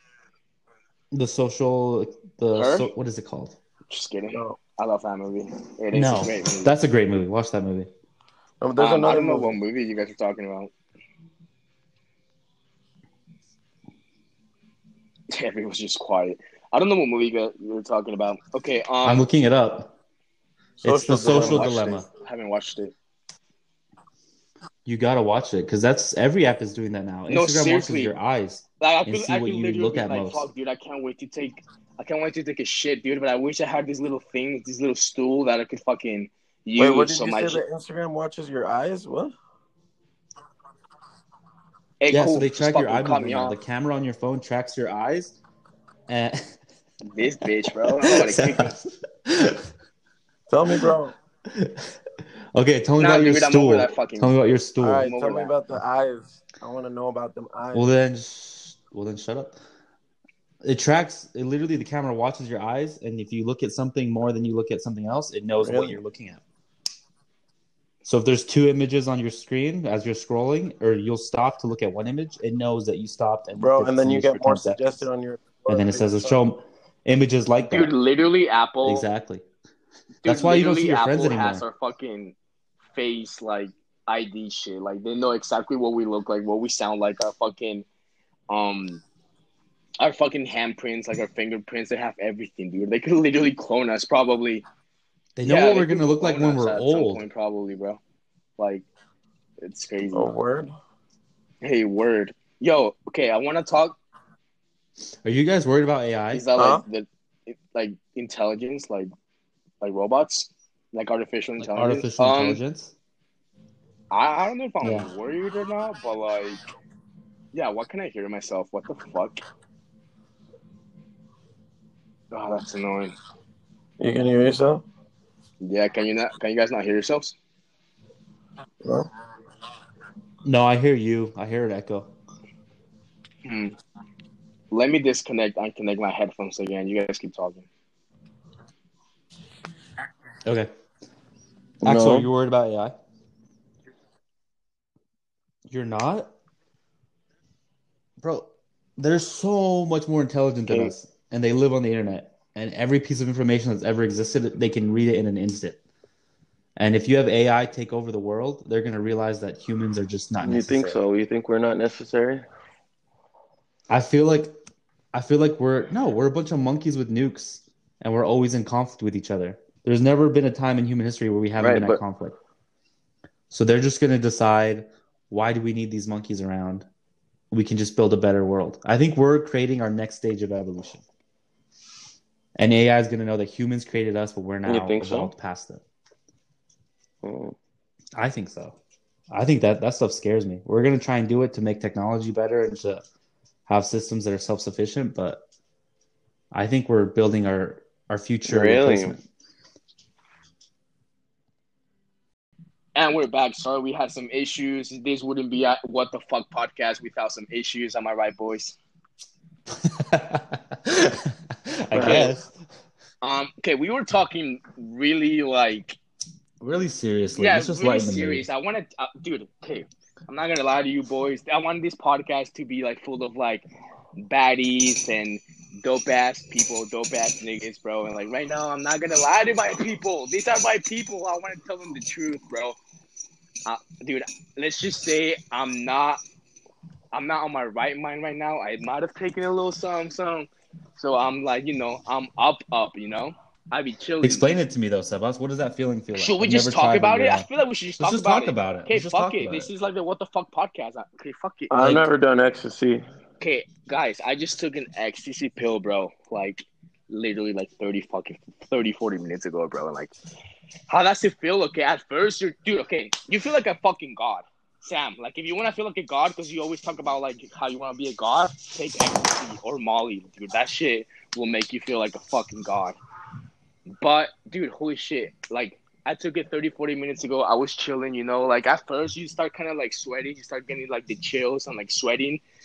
The social, the so, what is it called? Just kidding. No. I love that movie. It is no, a great movie. that's a great movie. Watch that movie. Um, there's Um, I another don't know movie. what movie you guys are talking about. Everyone's just quiet. I don't know what movie you guys- were talking about. Okay, um, I'm looking it up. it's the social I dilemma. I haven't watched it. You gotta watch it because that's every app is doing that now. No, Instagram seriously. watches your eyes. Like I And feel, see I what you literally look at like, most. fuck, dude. I can't wait to take. I can't wait to take a shit, dude. But I wish I had this little thing, this little stool that I could fucking use. Wait, what did so you my say? That Instagram watches your eyes? What? Hey, yeah, cool, so they just track your fucking eye movement me now. The camera on your phone tracks your eyes. And This bitch, bro. I'm about to kick. Tell me, bro. okay, tell me Nah, about your dude, I'm stool. fucking. Tell me about your stool. All right, tell me about the eyes. I want to know about them eyes. Well then, sh- well then, shut up. It tracks. It literally the camera watches your eyes, and if you look at something more than you look at something else, it knows what you're looking at. So if there's two images on your screen as you're scrolling, or you'll stop to look at one image, it knows that you stopped and bro, looked at and then you image get for more 10 seconds. suggested on your. and then it says let's show images like that. Dude, literally, Apple. exactly. Dude, That's why you don't see your literally, friends Apple has anymore. our fucking face like ID shit. Like they know exactly what we look like, what we sound like, our fucking um our fucking handprints, like our fingerprints, they have everything, dude. They could literally clone us probably. They know Yeah, what they we're gonna look like when we're at some old. point, probably, bro. Like it's crazy. Oh, word. Hey, word. Yo, okay, I wanna talk Are you guys worried about AI? is that Huh? like the like intelligence, like like robots? Like artificial Like intelligence. artificial Um, intelligence? I, I don't know if I'm Yeah. worried or not, but like, yeah, what can I hear myself? What the fuck? Oh, that's annoying. You can hear yourself? Yeah, can you not? Can you guys not hear yourselves? No. No, I hear you. I hear an echo. Hmm. Let me disconnect and connect my headphones again. You guys keep talking. Okay. Axel, No. are you worried about AI? You're not? Bro, they're so much more intelligent than us, and they live on the internet. and every piece of information that's ever existed, they can read it in an instant. And if you have AI take over the world, they're going to realize that humans are just not You necessary. think so? You think we're not necessary? I feel like I feel like we're no, we're a bunch of monkeys with nukes and we're always in conflict with each other. There's never been a time in human history where we haven't Right, been at but- conflict. So they're just going to decide why do we need these monkeys around? We can just build a better world. I think we're creating our next stage of evolution. And AI is going to know that humans created us, but we're now You think so? evolved past them. Mm. I think so. I think that that stuff scares me. We're gonna try and do it to make technology better and to have systems that are self sufficient, but I think we're building our our future Really? And we're back. Sorry, we had some issues. This wouldn't be a what the fuck podcast without some issues. Am I right, boys? I Right. guess. Um. Okay, we were talking really like Really seriously. yeah, really lighten the mood. serious. I want to, uh, dude. Okay, I'm not gonna lie to you, boys. I want this podcast to be like full of like baddies and dope ass people, dope ass niggas, bro. And like right now, I'm not gonna lie to my people. These are my people. I want to tell them the truth, bro. Uh, dude, let's just say I'm not, I'm not on my right mind right now. I might have taken a little something, something. So I'm like, you know, I'm up, up. You know, I be chilling. Explain it to me though, Sebas. What does that feeling feel like? Should we I've just talk about one, it? I feel like we should just Let's talk just about talk it. about it. Okay, Let's just fuck talk it. about This it. is like the what the fuck podcast. Okay, fuck it. I've Like- never done ecstasy. Okay, guys, I just took an ecstasy pill, bro. Like literally like 30 fucking 30 40 minutes ago, bro. And like how does it feel? Okay, at first you're dude, okay, you feel like a fucking god. Sam, like if you want to feel like a god because you always talk about like how you want to be a god, take ecstasy or Molly, dude. That shit will make you feel like a fucking god. But dude, holy shit, like I took it 30, 40 minutes ago. I was chilling, you know. Like at first, you start kind of like sweating. You start getting like the chills and like sweating.